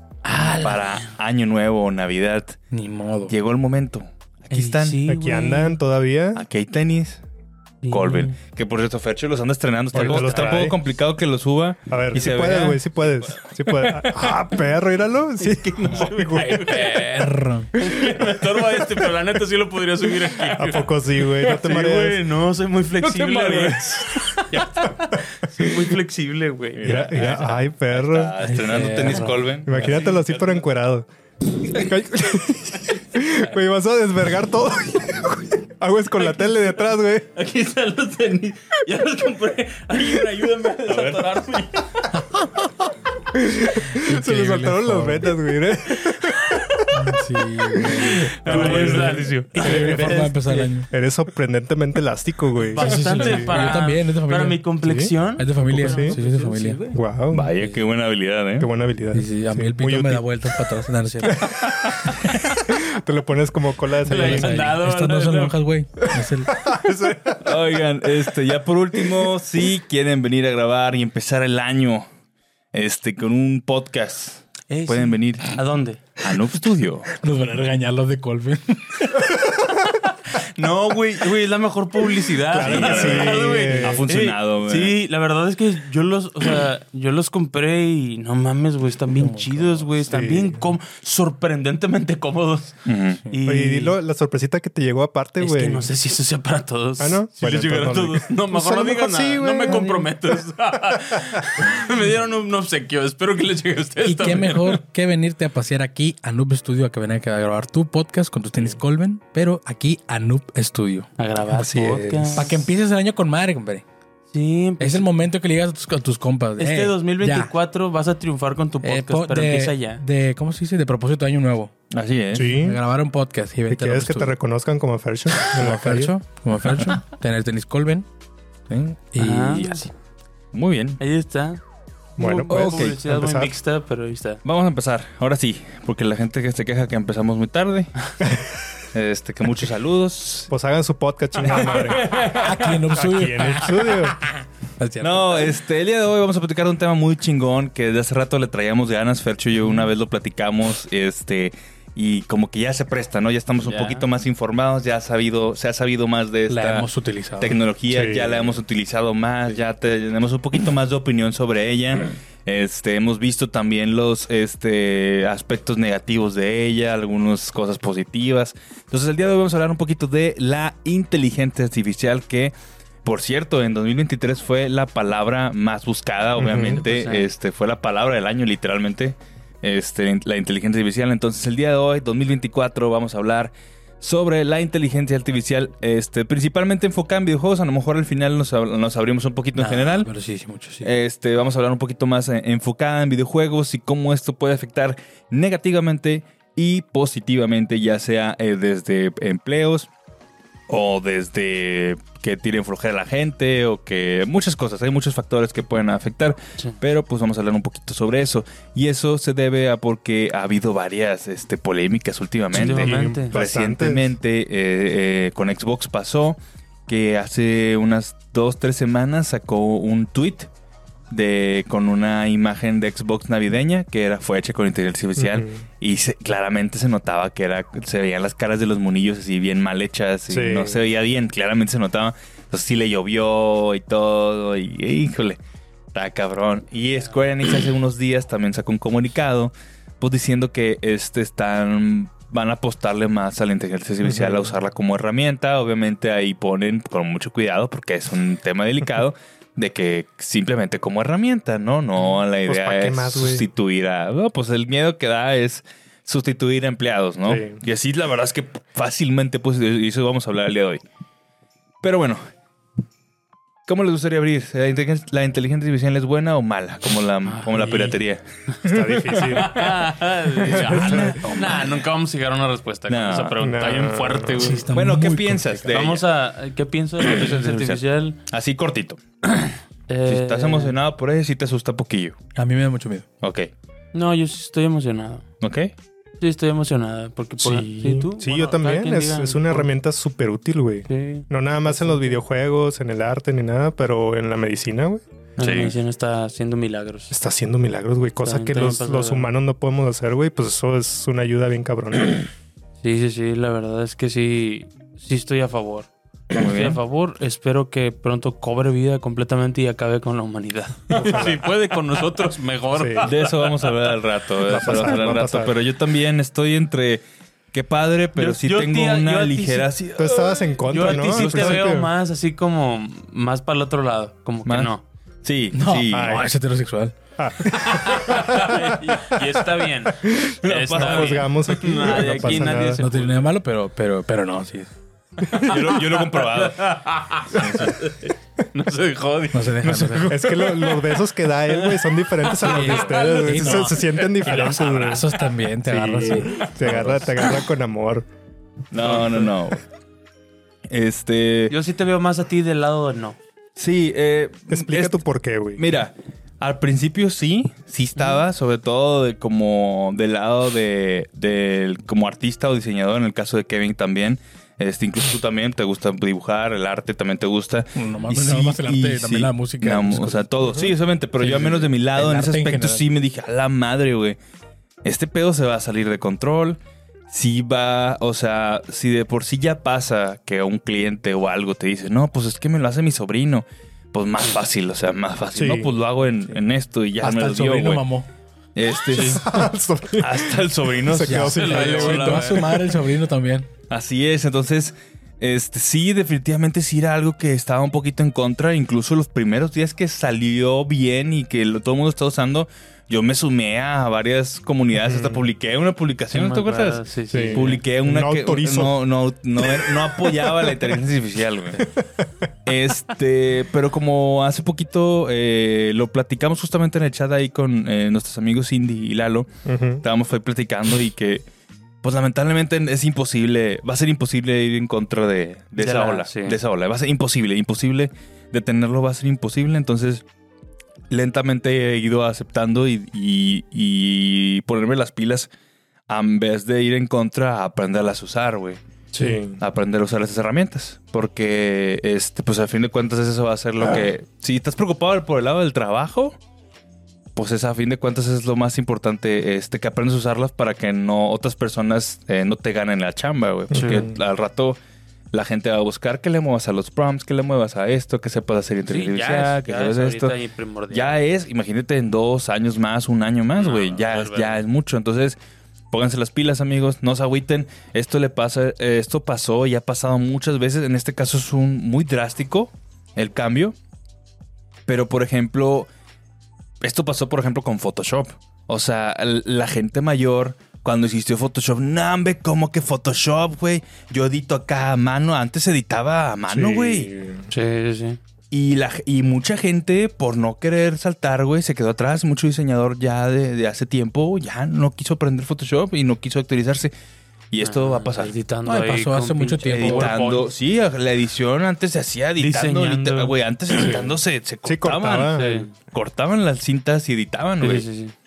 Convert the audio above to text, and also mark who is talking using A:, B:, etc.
A: Ah, la-
B: para Año Nuevo o Navidad,
C: Ni modo.
B: llegó el momento. Aquí
A: Ey,
B: están.
A: sí,
D: Aquí
A: güey.
D: andan todavía.
B: Aquí hay tenis
A: Sí.
B: Colven. Que por cierto, Fercho los anda estrenando. Está,
D: Ahorita
B: como-
D: los
B: está un
D: trae.
B: poco complicado que los suba.
D: A ver,
B: y
D: si
B: se
D: puedes,
B: vea.
D: güey, si puedes. Si puedes. Ah, perro, íralo. Sí, güey.
C: Perro.
A: Me estorba este, pero la neta sí lo podría subir aquí.
D: ¿A poco sí, güey? No te marees.
A: no, soy muy
B: flexible, güey.
A: soy muy flexible, güey.
D: Mira, mira, Ay, perro.
B: Está estrenando
C: Ay,
B: tenis
C: perro.
B: Colven.
D: Imagínatelo así, pero encuerado. Güey, vas a desvergar todo. Hagas con la tele de atrás, güey.
A: Aquí están los tenis. Ya los compré. Alguien ayúdame a desatorarme.
D: Se le
C: Increíble
D: saltaron las
C: forma.
D: vetas, güey. ¿eh?
C: Sí, güey. Increíble forma de empezar el año.
D: Eres sorprendentemente elástico, güey.
C: Sí, sí,
A: Bastante
C: sí.
A: para,
C: Yo también, es de familia.
A: para mi complexión.
C: Es de familia,
D: Sí.
C: sí, sí, es de familia.
A: güey.
D: Wow.
B: Vaya, qué buena habilidad, ¿eh?
D: Qué buena habilidad.
C: Sí, sí, a mí
D: Sí,
C: el
D: muy
C: pito me da
D: útil.
C: vueltas para atrás. No, no es cierto.
D: Te lo pones como cola de
A: Ahí
D: desayuno.
A: está. andado,
C: Estas no son
A: no.
C: lonjas, güey. Es el...
B: Oigan, este, ya por último, si quieren venir a grabar y empezar el año este, con un podcast,
A: Eh,
B: pueden
A: sí.
B: venir
A: ¿A dónde?
B: a Noob Studio.
C: Nos van a regañar los de Colvin.
A: No, güey, güey, es la mejor publicidad.
D: Claro que
A: La
D: sí.
A: verdad, güey.
B: Ha funcionado,
A: Ey,
B: güey.
A: Sí, la verdad es que yo los, o sea, yo los compré y no mames, güey, están bien chidos, güey, están
D: Sí.
A: bien cóm- sorprendentemente cómodos. Y
D: Oye, dilo la sorpresita que te llegó aparte,
A: es
D: güey.
A: que no sé si eso sea para todos.
D: Ah, ¿no?
A: Si
D: Bueno,
A: les llegara a
D: entonces
A: todos. No,
D: no. Pues
A: mejor
D: a
A: no
D: lo
A: digan
D: mejor
A: nada.
D: sí,
A: no
D: güey.
A: me comprometes. me dieron un obsequio. Espero que les llegue a ustedes
C: Y qué
A: también.
C: mejor que venirte a pasear aquí a Noob Studio a que vengan a grabar tu podcast con tus tenis Colvin, pero aquí a Noob estudio.
A: A grabar
D: Así es.
A: podcast.
C: Para que empieces el año con madre, compadre.
A: Sí,
C: Es el momento que le digas a tus, a tus compas.
A: Este
C: "Eh,
A: 2024 vas a triunfar con tu
C: ya". Eh,
A: podcast,
C: po-
A: pero
C: de-
A: empieza ya.
C: De, ¿Cómo se dice? De propósito de año nuevo.
B: Así es.
D: Sí.
C: De grabar un podcast y
D: ¿Y
C: vente a
D: quieres
C: tu
D: que te
C: estudio.
D: reconozcan como Fercho? en la
C: Como
D: calle?
C: Fercho, como Fercho. Tener tenis Colben. ¿sí? Y
A: Ah.
C: así.
B: Muy bien.
A: Ahí está.
D: Bueno, pues.
B: Ok,
A: Publicidad
D: empezar.
A: muy mixta, pero ahí está.
B: Vamos a empezar. Ahora sí, porque la gente que se queja que empezamos muy tarde. este, que muchos saludos.
D: Pues hagan su podcast, chingada madre.
C: Aquí en Upsuyo.
D: Aquí en el estudio.
C: Es cierto.
B: No, este, el día de hoy vamos a platicar de un tema muy chingón que desde hace rato le traíamos ganas, Fercho y yo una vez lo platicamos, este, y como que ya se presta, ¿no? Ya estamos un
A: Ya.
B: poquito más informados, ya ha sabido, se ha sabido más de esta
C: la hemos utilizado.
B: tecnología,
D: Sí.
B: ya la hemos utilizado más, ya te- tenemos un poquito más de opinión sobre ella. Este, hemos visto también los este, aspectos negativos de ella, algunas cosas positivas. Entonces, el día de hoy vamos a hablar un poquito de la inteligencia artificial que, por cierto, en 2023 fue la palabra más buscada,
D: Ujú.
B: obviamente.
A: Pues, sí.
B: Este, fue la palabra del año, literalmente. Este, la inteligencia artificial. Entonces, el día de hoy, 2024, vamos a hablar sobre la inteligencia artificial, este, principalmente enfocada en videojuegos. A lo mejor al final nos, ab- nos abrimos un poquito
C: Nada,
B: en general.
C: Ah, Pero sí, sí, mucho, sí.
B: Este, vamos a hablar un poquito más eh, enfocada en videojuegos y cómo esto puede afectar negativamente y positivamente, ya sea eh, desde empleos o desde que tiren flojera a la gente o que muchas cosas, hay muchos factores que pueden afectar,
A: Sí.
B: pero pues vamos a hablar un poquito sobre eso y eso se debe a porque ha habido varias este, polémicas últimamente.
A: Últimamente.
D: Bastantes.
B: Recientemente eh, eh, con Xbox pasó que hace unas dos, tres semanas sacó un tweet de, con una imagen de Xbox navideña que era, fue hecha con inteligencia artificial
D: Ujú.
B: y se- claramente se notaba que era, se veían las caras de los monillos así bien mal hechas y
D: Sí.
B: no se veía bien, claramente se notaba. Entonces sí le llovió y todo y híjole, está cabrón. Y Square Enix hace unos días también sacó un comunicado pues diciendo que este están van a apostarle más a la inteligencia artificial
D: Ujú.
B: a usarla como herramienta. Obviamente ahí ponen con mucho cuidado porque es un tema delicado de que simplemente como herramienta, ¿no? No la
D: Pues,
B: idea
D: ¿pa' qué
B: es
D: más, güey?
B: sustituir a no, pues el miedo que da es sustituir a empleados, ¿no?
D: Sí.
B: Y así la verdad es que fácilmente pues y eso vamos a hablar el día de hoy. Pero bueno, ¿Cómo les gustaría abrir? ¿La inteligencia, la inteligencia artificial es buena o mala? Como la, como la
A: Ay.
B: piratería.
D: Está difícil.
A: Nah, nah, nunca vamos a llegar a una respuesta con
B: Nah.
A: esa pregunta.
D: Nah.
A: bien fuerte, güey.
C: Sí, está
B: Bueno, ¿qué
C: muy
B: piensas de
A: Vamos
B: Vamos
A: a. ¿Qué pienso de la inteligencia artificial?
B: Así cortito.
A: Eh,
B: Si estás emocionado por eso, sí te asusta poquillo.
C: complicado. A mí me da mucho miedo.
B: Ok.
A: No, yo sí estoy emocionado.
B: ¿Ok?
A: Sí, estoy emocionada. Porque por-
C: Sí.
A: tú?
D: Sí,
A: Bueno,
D: yo
A: cada
D: también.
A: quien
D: Es,
A: diga-
D: es una herramienta súper útil, güey.
A: Sí.
D: No nada más en los videojuegos, en el arte, ni nada, pero en la medicina, güey.
A: La
B: Sí.
A: medicina está haciendo milagros.
D: Está haciendo milagros, güey. Cosa
A: También-
D: que
A: también
D: los,
A: pasa,
D: los
A: ¿verdad?
D: humanos no podemos hacer, güey. Pues eso es una ayuda bien cabrona.
A: Sí, sí, sí. La verdad es que sí. Sí, estoy a favor.
B: Muy
A: Estoy a
B: bien.
A: favor. Espero que pronto cobre vida completamente y acabe con la humanidad. si puede con nosotros, mejor.
D: Sí.
B: De eso vamos a hablar al rato. de
D: Va a
B: eso vamos a
D: pasar,
B: hablar al
D: va a
B: rato.
D: pasar.
B: Pero yo también estoy entre... Qué padre, pero
A: Yo-
B: sí
A: yo
B: tengo
A: tía- yo a
B: una
A: ti sí-
B: ligera...
D: Tú estabas en
A: Yo
D: contra,
A: a
D: ¿no?
A: ti sí
D: Al
A: te veo
D: principio.
A: más así como más para el otro lado, como
B: ¿Más?
A: que no.
B: Sí,
C: No,
B: sí.
C: no, es heterosexual.
A: y está bien.
D: No
A: Está bien.
D: juzgamos aquí.
A: Nadie
D: no
A: aquí,
D: pasa
A: nadie
D: nada.
A: se-
C: No tiene nada de malo, pero, pero, pero no, sí.
B: Yo lo, yo lo he comprobado.
A: No se jode.
C: No se deja. No se deja.
D: Es que lo- los besos que da él, güey, son diferentes a los de ustedes, güey.
C: Sí,
D: Se-
C: no.
D: Se, sienten diferentes, güey.
C: Abrazos también, te
D: Sí,
C: agarras. sí.
D: Te agarra, te agarra con amor.
B: No, no, no. Este...
A: Yo sí te veo más a ti del lado del no.
B: Sí, eh...
D: Explica
B: es-
D: tu por qué, güey.
B: Mira, al principio sí, sí estaba, sobre todo de como del lado de, del- como artista o diseñador, en el caso de Kevin también. Este, incluso tú también te gusta dibujar, el arte también te gusta.
C: No
B: Y
C: más,
B: sí,
C: no más el arte,
B: y
C: también
B: sí,
C: la música.
B: la mu-
C: las
B: o sea,
C: cosas.
B: todo. Sí, obviamente, pero
C: Sí,
B: yo al
C: sí,
B: menos de mi lado,
C: el
B: en ese
C: arte en
B: aspecto,
C: general.
B: sí me dije, a la madre, güey. Este pedo se va a salir de control. Si va, o sea, si de por sí ya pasa que un cliente o algo te dice, no, pues es que me lo hace mi sobrino, pues más fácil, o sea, más fácil.
D: Sí.
B: No, pues lo hago en, en esto y ya
C: Hasta
B: me lo
C: el
B: dio,
C: sobrino
B: güey.
C: mamó.
B: Este, hasta el sobrino
D: Se
B: ya
D: quedó
B: se
D: sin
B: la
D: aire,
B: dio,
C: Sí,
B: la
C: te va a
B: verdad.
C: sumar el sobrino también.
B: Así es, entonces Este, sí, definitivamente sí era algo que estaba un poquito en contra. Incluso los primeros días que salió bien y que lo- todo el mundo está usando, yo me sumé a varias comunidades. Hasta publiqué una publicación, ¿te acuerdas?
A: Sí, sí.
D: Sí.
B: Publiqué una
D: No
B: que
D: autorizo.
B: No, no, no, no apoyaba la inteligencia artificial, güey. Este, pero como hace poquito eh, lo platicamos justamente en el chat ahí con eh, nuestros amigos Indy y Lalo,
D: Ujú.
B: estábamos ahí platicando y que, pues lamentablemente es imposible, va a ser imposible ir en contra de,
A: De
B: de esa
A: la-
B: ola,
A: sí.
B: de esa ola, va a ser imposible, imposible detenerlo, va a ser imposible, entonces lentamente he ido aceptando y, y- y ponerme las pilas en vez de ir en contra, a aprenderlas a usar, güey.
D: Sí.
B: Aprender a usar esas herramientas. Porque, este, pues a fin de cuentas, eso va a ser lo que. Si estás preocupado por el lado del trabajo, pues es a fin de cuentas es lo más importante. Este, que aprendas a usarlas para que no otras personas eh, no te ganen la chamba, güey. Porque
D: Sí.
B: al rato. La gente va a buscar que le muevas a los prompts, que le muevas a esto, que sepas hacer
A: Sí,
B: inteligencia,
A: ya, es-
B: que
A: ya
B: sepas
A: es
B: esto.
A: ahorita ahí primordial.
B: Ya es, imagínate en dos años más, un año más,
A: No,
B: güey.
A: no,
B: ya,
A: no,
B: es,
A: no.
B: ya es mucho. Entonces, pónganse las pilas, amigos. No se agüiten. Esto le pasa, eh, esto pasó y ha pasado muchas veces. En este caso es un muy drástico el cambio. Pero, por ejemplo, esto pasó, por ejemplo, con Photoshop. O sea, l- la gente mayor, cuando existió Photoshop, no, hombre, ¿cómo que Photoshop, güey? Yo edito acá a mano. Antes editaba a mano,
D: Sí.
B: Ah, güey.
A: Sí, sí, sí.
B: Y, la, y mucha gente, por no querer saltar, güey, se quedó atrás. Mucho diseñador ya de, de hace tiempo ya no quiso aprender Photoshop y no quiso actualizarse. Y esto
A: Ah,
B: va a pasar.
A: Editando
C: Ay,
A: ahí
C: pasó
A: con
C: hace mucho
A: pinche
C: tiempo.
B: Editando.
A: PowerPoint.
B: Sí, la edición antes se hacía editando.
A: Diseñando.
B: literal, Güey, antes editando se, se
D: Sí,
B: cortaban.
D: cortaba.
A: Sí.
B: Cortaban las cintas y editaban,
A: Sí,
B: güey.
A: sí, sí.